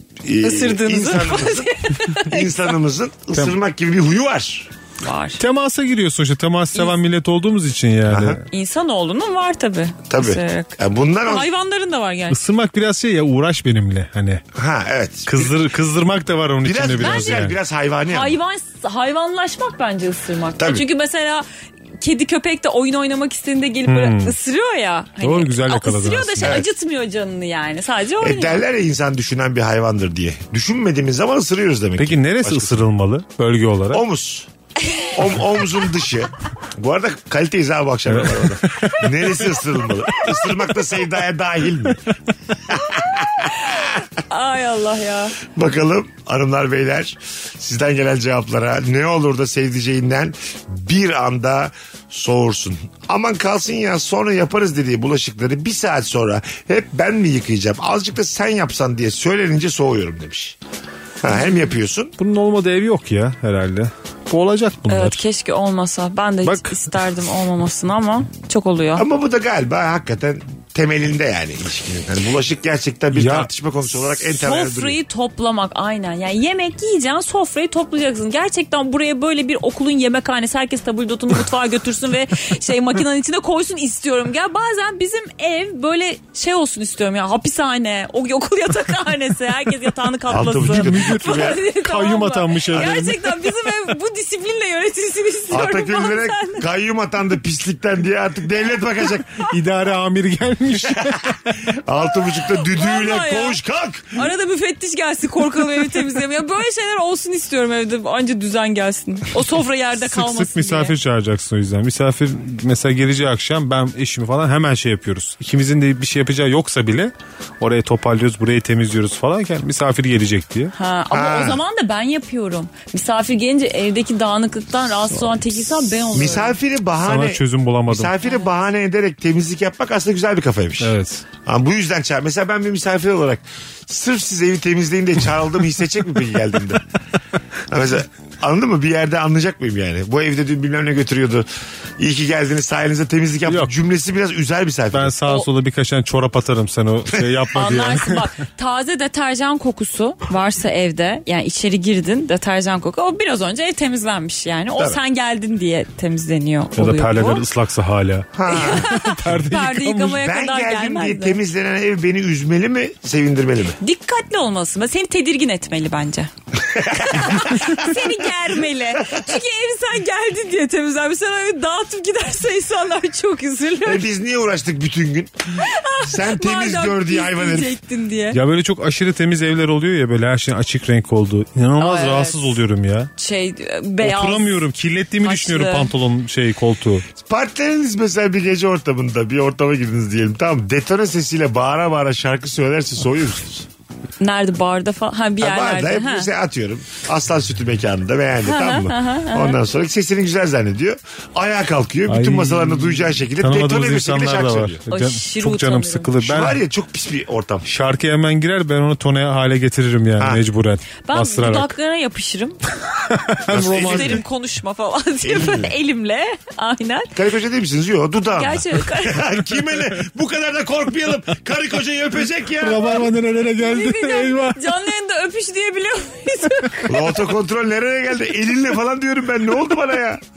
Ee, Isırdığınızı. insanımızın, insanımızın ısırmak gibi bir huyu var. var. Temasa giriyorsun işte. Temas seven millet olduğumuz için yani. İnsanoğlunun var tabii. Tabii. Isırık. Yani bundan o- Hayvanların da var yani. Isırmak biraz şey ya uğraş benimle hani. ha evet. Kızdır, kızdırmak da var onun Biraz içinde biraz, biraz yani, yani. biraz hayvani. ama. Hayvan hayvanlaşmak bence ısırmak. Tabii. Çünkü mesela kedi köpek de oyun oynamak istediğinde gelip böyle ısırıyor ya. Hani, Hmm. Doğru, güzel a- yakaladın Isırıyor da aslında. şey Evet. acıtmıyor canını yani. Sadece E oynuyor. derler ya insan düşünen bir hayvandır diye. Düşünmediğimiz zaman ısırıyoruz demek ki. Peki neresi Başka- ısırılmalı bölge olarak? Omuz. Om, omzun dışı. Bu arada kaliteyiz abi bu akşam. arabada. Neresi ısırılmalı? Isırmak da sevdaya dahil mi? Ay Allah ya. Bakalım hanımlar beyler sizden gelen cevaplara ne olur da sevdiceğinden bir anda soğursun. Aman kalsın ya sonra yaparız dediği bulaşıkları bir saat sonra hep ben mi yıkayacağım azıcık da sen yapsan diye söylenince soğuyorum demiş. Ha, hem yapıyorsun Bunun olmadığı ev yok ya herhalde. Bu olacak bunlar. Evet keşke olmasa. Ben de Bak. isterdim olmamasını ama çok oluyor. ama bu da galiba hakikaten temelinde yani ilişkinin. Hani bulaşık gerçekten bir Ya, tartışma konusu olarak en temelde duruyor. Sofrayı toplamak aynen. Yani yemek yiyeceksin sofrayı toplayacaksın. Gerçekten buraya böyle bir okulun yemekhanesi herkes tabldotunu mutfağa götürsün ve şey makinenin içine koysun istiyorum. Ya bazen bizim ev böyle şey olsun istiyorum ya hapishane, o okul yatakhanesi, herkes yatağını Altı buçuk katlasın. müdür Falan diye, tamam Kayyum mı? atanmış evlerine. Gerçekten bizim ev bu disiplinle yönetilsin istiyorum Atakül'lere bazen. kayyum atandı pislikten diye artık devlet bakacak. İdare amiri gelmiş. Altı buçukta düdüğüyle Vallahi ya. koş kalk. Arada müfettiş gelsin korkalım evi temizleyeyim. Ya böyle şeyler olsun istiyorum evde. Anca düzen gelsin. O sofra yerde sık kalmasın sık misafir diye. çağıracaksın o yüzden. Misafir mesela geleceği akşam ben eşimi falan hemen şey yapıyoruz. İkimizin de bir şey yapacağı yoksa bile orayı toparlıyoruz, burayı temizliyoruz falan. Yani misafir gelecek diye. Hani Ha, ama Ha. o zaman da ben yapıyorum. Misafir gelince evdeki dağınıklıktan rahatsız olan tek insan ben oluyorum. Misafiri bahane Sana çözüm bulamadım. Misafiri bahane ederek temizlik yapmak aslında güzel bir kafaymış. Evet. Ama bu yüzden çağır. Mesela ben bir misafir olarak sırf siz evi temizleyin diye çağrıldım hissedecek mi peki geldiğimde? Ha Mesela anladın mı? Bir yerde anlayacak mıyım yani? Bu evde dün bilmem ne götürüyordu. İyi ki geldiniz sayenizde temizlik yaptık. Yok. Cümlesi biraz üzer misafir. Ben sağa O- sola birkaç tane çorap atarım sen o şey yapma diye. Anlarsın bak taze deterjan kokusu varsa evde yani içeri girdin deterjan koku o biraz önce ev temizlenmiş yani o Tabii. sen geldin diye temizleniyor Ya da oluyor perdeler bu. ıslaksa hala. Perde, Perde yıkamış. yıkamaya Ben kadar geldim diye gelmez de. temizlenen ev beni üzmeli mi, sevindirmeli mi? Dikkatli olmalısın. Seni tedirgin etmeli bence. Seni germeli. Çünkü ev sen geldin diye temizlenmiş. Sen öyle dağıtıp giderse insanlar çok üzülür. E biz niye uğraştık bütün gün? Sen temiz Madem gör diye biz hayvan herif. diyecektin diye. Ya böyle çok aşırı temiz evler oluyor ya böyle her şeyin açık renk olduğu. İnanılmaz Aa, evet. rahatsız oluyorum ya. Şey e, beyaz. Oturamıyorum. Kirlettiğimi Açlı. düşünüyorum pantolon şey koltuğu. Partileriniz mesela bir gece ortamında bir ortama girdiniz diyelim. Tamam detone sesiyle bağıra bağıra şarkı söylerse soğuyor musunuz? Nerede barda falan. Ha bir Ha, Barda yerlerde. hep Ha. mesela atıyorum. Aslan sütü mekanında beğendi tamam mı? Ondan sonra sesini güzel zannediyor. Ayağa kalkıyor. Bütün Ay. masalarını duyacağı şekilde detone Tanımadığımız bir şekilde insanlar şarkı da var. söylüyor. Ay, Can- şirin çok utanıyorum. canım sıkılır. Şu Ben var ya çok pis bir ortam. şarkıya hemen girer ben onu tone hale getiririm yani Ha. mecburen. Ben bastırarak. dudaklarına yapışırım. Nasıl elin- Derim konuşma falan diye böyle elimle. Aynen. Karı koca değil misiniz? Yok dudağım. Gerçi Kime ne? Bu kadar da korkmayalım. Karı kocayı öpecek ya. Rabarba nerelere Bir geldi de eyvah. canlı yayında öpüş diyebiliyor muyuz? Otokontrol nereye geldi? Elinle falan diyorum ben. Ne oldu bana ya?